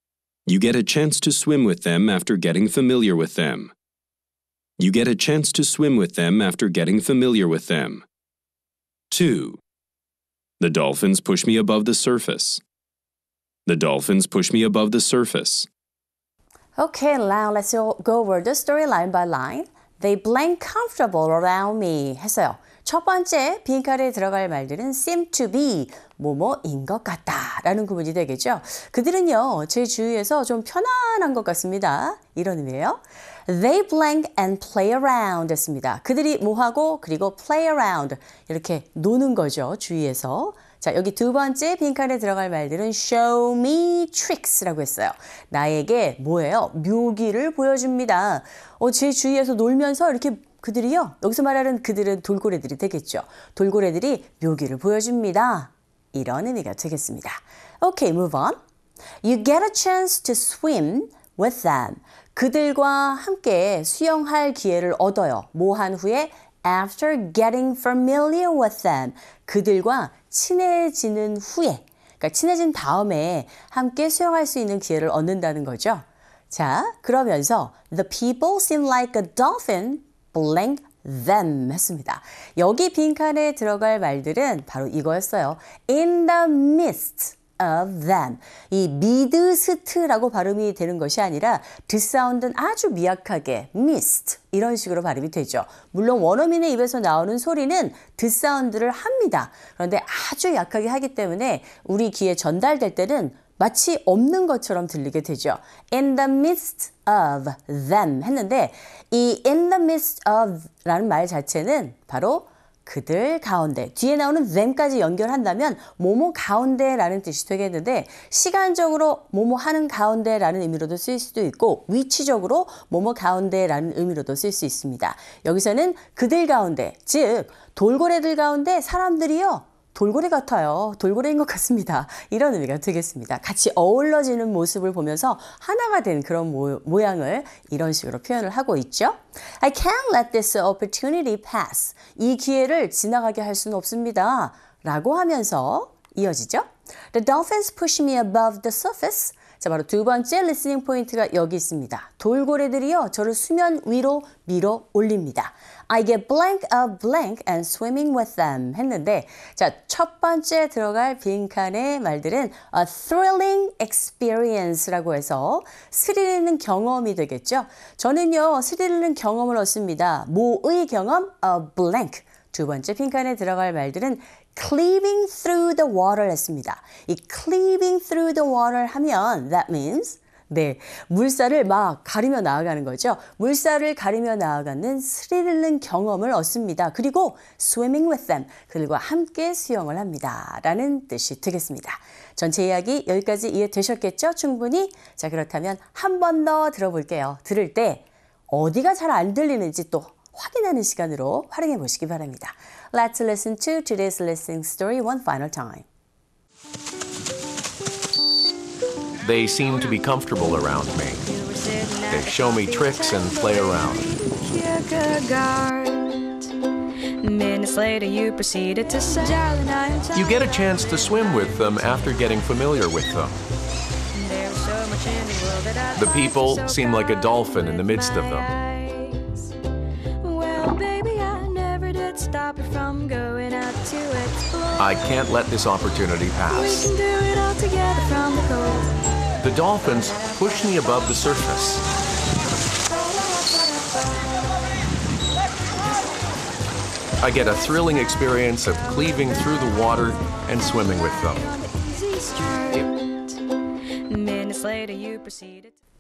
You get a chance to swim with them after getting familiar with them. You get a chance to swim with them after getting familiar with them. 2. The dolphins push me above the surface. The dolphins push me above the surface. Okay, now let's go over the story line by line. They blank comfortable around me 했어요. 첫 번째 빈칸에 들어갈 말들은 seem to be 뭐뭐인 것 같다 라는 구문이 되겠죠. 그들은요 제 주위에서 좀 편안한 것 같습니다. 이런 의미예요. They blank and play around 했습니다. 그들이 뭐하고 그리고 play around 이렇게 노는 거죠 주위에서. 자, 여기 두 번째 빈칸에 들어갈 말들은 show me tricks라고 했어요. 나에게 뭐예요? 묘기를 보여줍니다. 어, 제 주위에서 놀면서 이렇게 그들이요. 여기서 말하는 그들은 돌고래들이 되겠죠. 돌고래들이 묘기를 보여줍니다. 이런 의미가 되겠습니다. Okay, move on. You get a chance to swim with them. 그들과 함께 수영할 기회를 얻어요. 뭐 한 후에 after getting familiar with them. 그들과 친해지는 후에, 그러니까 친해진 다음에 함께 수영할 수 있는 기회를 얻는다는 거죠. 자, 그러면서 the people seem like a dolphin blank them 했습니다. 여기 빈칸에 들어갈 말들은 바로 이거였어요. in the midst of them. 이 미드스트라고 발음이 되는 것이 아니라 드사운드는 아주 미약하게 mist 이런 식으로 발음이 되죠. 물론 원어민의 입에서 나오는 소리는 드사운드를 합니다. 그런데 아주 약하게 하기 때문에 우리 귀에 전달될 때는 마치 없는 것처럼 들리게 되죠. In the midst of them 했는데 이 in the midst of 라는 말 자체는 바로 그들 가운데 뒤에 나오는 them까지 연결한다면 뭐뭐 가운데라는 뜻이 되겠는데 시간적으로 뭐뭐 하는 가운데라는 의미로도 쓰일 수도 있고 위치적으로 뭐뭐 가운데라는 의미로도 쓸 수 있습니다. 여기서는 그들 가운데 즉 돌고래들 가운데 사람들이요 돌고래 같아요. 돌고래인 것 같습니다. 이런 의미가 되겠습니다. 같이 어울러지는 모습을 보면서 하나가 된 그런 모, 모양을 이런 식으로 표현을 하고 있죠. I can't let this opportunity pass. 이 기회를 지나가게 할 수는 없습니다. 라고 하면서 이어지죠. The dolphins push me above the surface. 자, 바로 두 번째 리스닝 포인트가 여기 있습니다. 돌고래들이요, 저를 수면 위로 밀어 올립니다. I get blank of blank and swimming with them 했는데, 자, 첫 번째 들어갈 빈칸의 말들은 a thrilling experience라고 해서 스릴 있는 경험이 되겠죠. 저는요, 스릴 있는 경험을 얻습니다. 뭐의 경험? a blank. 두 번째 빈칸에 들어갈 말들은 cleaving through the water 했습니다. 이 cleaving through the water 하면 that means 네, 물살을 막 가리며 나아가는 거죠. 물살을 가리며 나아가는 스릴 있는 경험을 얻습니다. 그리고 swimming with them, 그들과 함께 수영을 합니다. 라는 뜻이 되겠습니다. 전체 이야기 여기까지 이해되셨겠죠? 충분히? 자, 그렇다면 한 번 더 들어볼게요. 들을 때 어디가 잘 안 들리는지 또 확인하는 시간으로 활용해 보시기 바랍니다. Let's listen to today's listening story one final time. They seem to be comfortable around me. They show me tricks and play around. Minutes later, you proceeded to say, You get a chance to swim with them after getting familiar with them. The people seem like a dolphin in the midst of them. From going out to explore. I can't let this opportunity We pass. can do it all together from the. The dolphins push me above the surface. I get a thrilling experience of cleaving through the water and swimming with them.